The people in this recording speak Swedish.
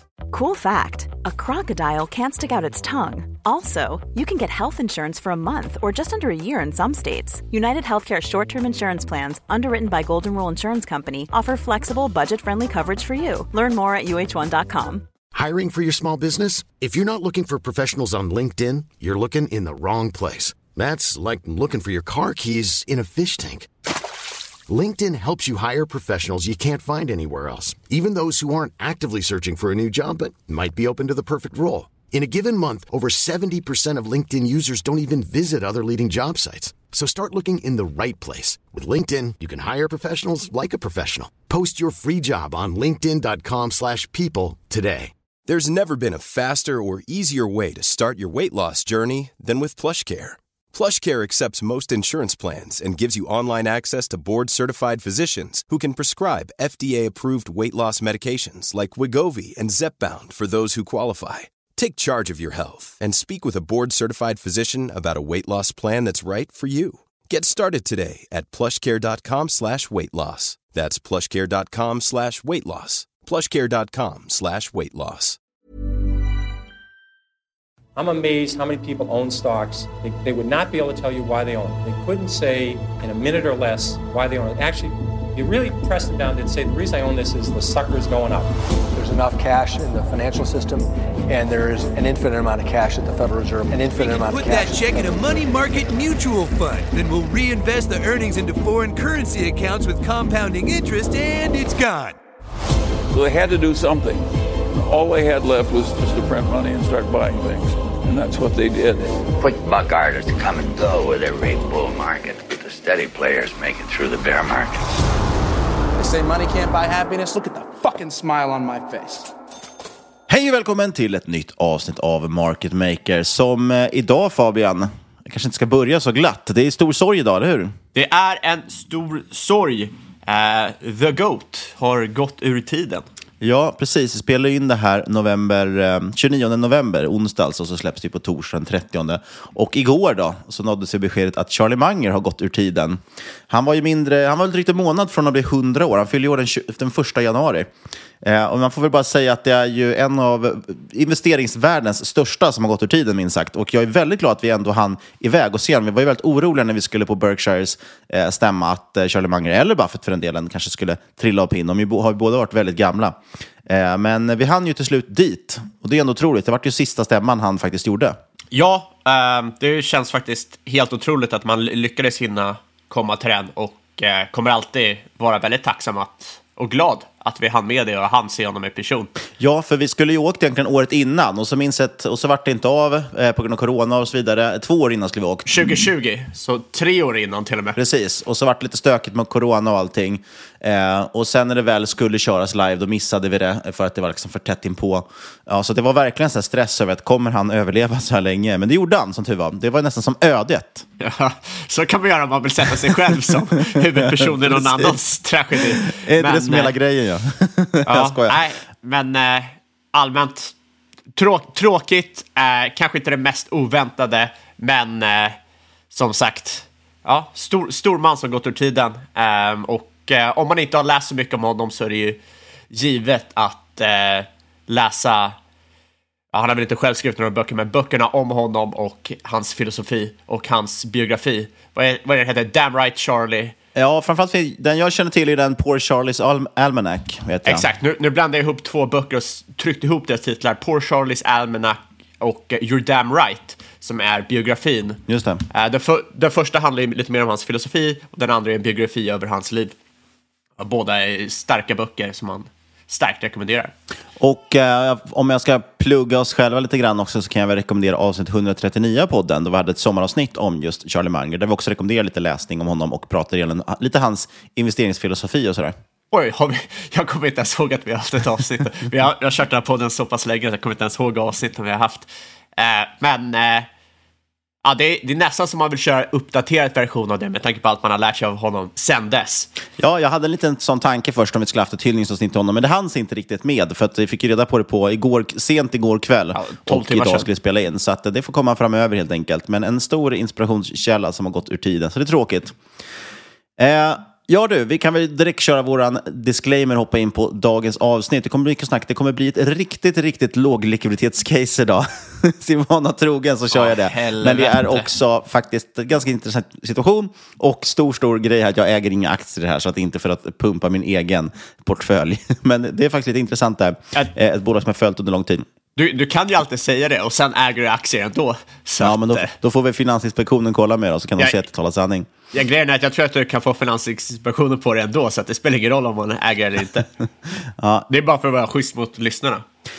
Cool fact a crocodile can't stick out its tongue. Also, you can get health insurance for a month or just under a year in some states. United Healthcare short term insurance plans, underwritten by Golden Rule Insurance Company, offer flexible, budget friendly coverage for you. Learn more at uh1.com. Hiring for your small business? If you're not looking for professionals on LinkedIn, you're looking in the wrong place. That's like looking for your car keys in a fish tank. LinkedIn helps you hire professionals you can't find anywhere else, even those who aren't actively searching for a new job but might be open to the perfect role. In a given month, over 70% of LinkedIn users don't even visit other leading job sites. So start looking in the right place. With LinkedIn, you can hire professionals like a professional. Post your free job on linkedin.com slash people today. There's never been a faster or easier way to start your weight loss journey than with PlushCare. PlushCare accepts most insurance plans and gives you online access to board-certified physicians who can prescribe FDA-approved weight loss medications like Wigovi and Zepbound for those who qualify. Take charge of your health and speak with a board-certified physician about a weight loss plan that's right for you. Get started today at plushcare.com slash weight loss. That's plushcare.com slash weight loss. plushcare.com slash weight loss. I'm amazed how many people own stocks. They, they would not be able to tell you why they own it. They couldn't say in a minute or less why they own it. Actually, you really press them down, they'd say, the reason I own this is the sucker's going up. There's enough cash in the financial system, and there's an infinite amount of cash at the Federal Reserve, an infinite amount Put of cash. Put that check in a money market mutual fund. Then we'll reinvest the earnings into foreign currency accounts with compounding interest, and it's gone. So they had to do something. All they had left was just to print money and start buying things. And that's what they did. Quick buck artists come and go with every bull market, but the steady players make it through the bear market. They say money can't buy happiness. Look at the fucking smile on my face. Hej och välkommen till ett nytt avsnitt av Market Maker som eh, idag Fabian, jag kanske inte ska börja så glatt. Det är stor sorg idag, eller hur? Det är en stor sorg. Eh, The Goat har gått ur tiden. Ja, precis. Vi spelar in det här november, eh, 29 november, onsdag alltså, så släpps det på torsdag den 30. Och igår då, så nåddes vi beskedet att Charlie Munger har gått ur tiden. Han var ju mindre, han var väl drygt en månad från att bli 100 år. Han fyller år den, 20 den 1 januari. Eh, och man får väl bara säga att det är ju en av investeringsvärldens största som har gått ur tiden, minst sagt. Och jag är väldigt glad att vi ändå hann iväg och se honom. Vi var ju väldigt oroliga när vi skulle på Berkshires eh, stämma att eh, Charlie Munger, eller Buffett för den delen, kanske skulle trilla av pinn. De har ju båda varit väldigt gamla. Eh, men vi hann ju till slut dit. Och det är ändå otroligt. Det var ju sista stämman han faktiskt gjorde. Ja, eh, det känns faktiskt helt otroligt att man lyckades hinna komma till den och eh, kommer alltid vara väldigt tacksam att, och glad att vi hann med det och hann se honom i person. Ja, för vi skulle ju åkt egentligen året innan och så minns att- och så vart det inte av eh, på grund av corona och så vidare. Två år innan skulle vi åkt. 2020, så tre år innan till och med. Precis, och så vart det lite stökigt med corona och allting. Eh, och sen när det väl skulle köras live, då missade vi det för att det var liksom för tätt inpå. Ja, så det var verkligen så stress över att kommer han överleva så här länge? Men det gjorde han, som tur var. Det var nästan som ödet. Ja, så kan man göra om man vill sätta sig själv som huvudperson i någon annans tragedi. Är inte Men, det som hela eh, grejen? Ja. jag Ja, skojar. nej, men eh, allmänt trå tråkigt, eh, kanske inte det mest oväntade, men eh, som sagt, ja, stor, stor man som gått ur tiden. Ehm, och eh, om man inte har läst så mycket om honom så är det ju givet att eh, läsa Ja, han har väl inte själv skrivit några böcker, men böckerna om honom och hans filosofi och hans biografi. Vad är, vad är det heter? Damn right Charlie. Ja, framförallt för- den jag känner till är den Poor Charlies Al- Almanac. Exakt, nu, nu blandar jag ihop två böcker och tryckte ihop deras titlar. Poor Charlie's Almanac och eh, You're Damn Right, som är biografin. Just det. Eh, Den, för, den första handlar ju lite mer om hans filosofi och den andra är en biografi över hans liv. Båda är starka böcker som man starkt rekommenderar. Och eh, om jag ska plugga oss själva lite grann också så kan jag väl rekommendera avsnitt 139 av podden då vi hade ett sommaravsnitt om just Charlie Munger där vi också rekommenderar lite läsning om honom och pratar igenom lite hans investeringsfilosofi och sådär. Oj, vi, jag kommer inte ens ihåg att vi har haft ett avsnitt. Vi har, jag har kört den här podden så pass länge att jag kommer inte ens ihåg avsnitten vi har haft. Eh, men eh, ja, det, är, det är nästan som man vill köra uppdaterad version av det med tanke på allt man har lärt sig av honom sen dess. Ja, jag hade en liten sån tanke först om vi skulle haft ett hyllningsavsnitt till honom, men det hanns inte riktigt med för att vi fick ju reda på det på igår, sent igår kväll Ja, 12 och idag sedan. skulle vi spela in. Så att det får komma framöver helt enkelt. Men en stor inspirationskälla som har gått ur tiden, så det är tråkigt. Eh, ja du, vi kan väl direkt köra våran disclaimer och hoppa in på dagens avsnitt. Det kommer bli mycket snack. Det kommer bli ett riktigt, riktigt låglikviditetscase idag. Sin vana trogen så kör Åh, jag det. helvete. Men det är också faktiskt en ganska intressant situation och stor, stor grej att jag äger inga aktier här så att det inte är för att pumpa min egen portfölj. Men det är faktiskt lite intressant där. Eh, Ett bolag som jag följt under lång tid. Du, du kan ju alltid säga det och sen äger du aktier ändå. Så Ja, men då, eh, då får väl Finansinspektionen kolla med det och så kan de Jag- se att det talar sanning. Ja, grejen är att jag tror att du kan få finansinspektioner på det ändå, så att det spelar ingen roll om man äger eller inte. Ja. Det är bara för att vara schysst mot lyssnarna.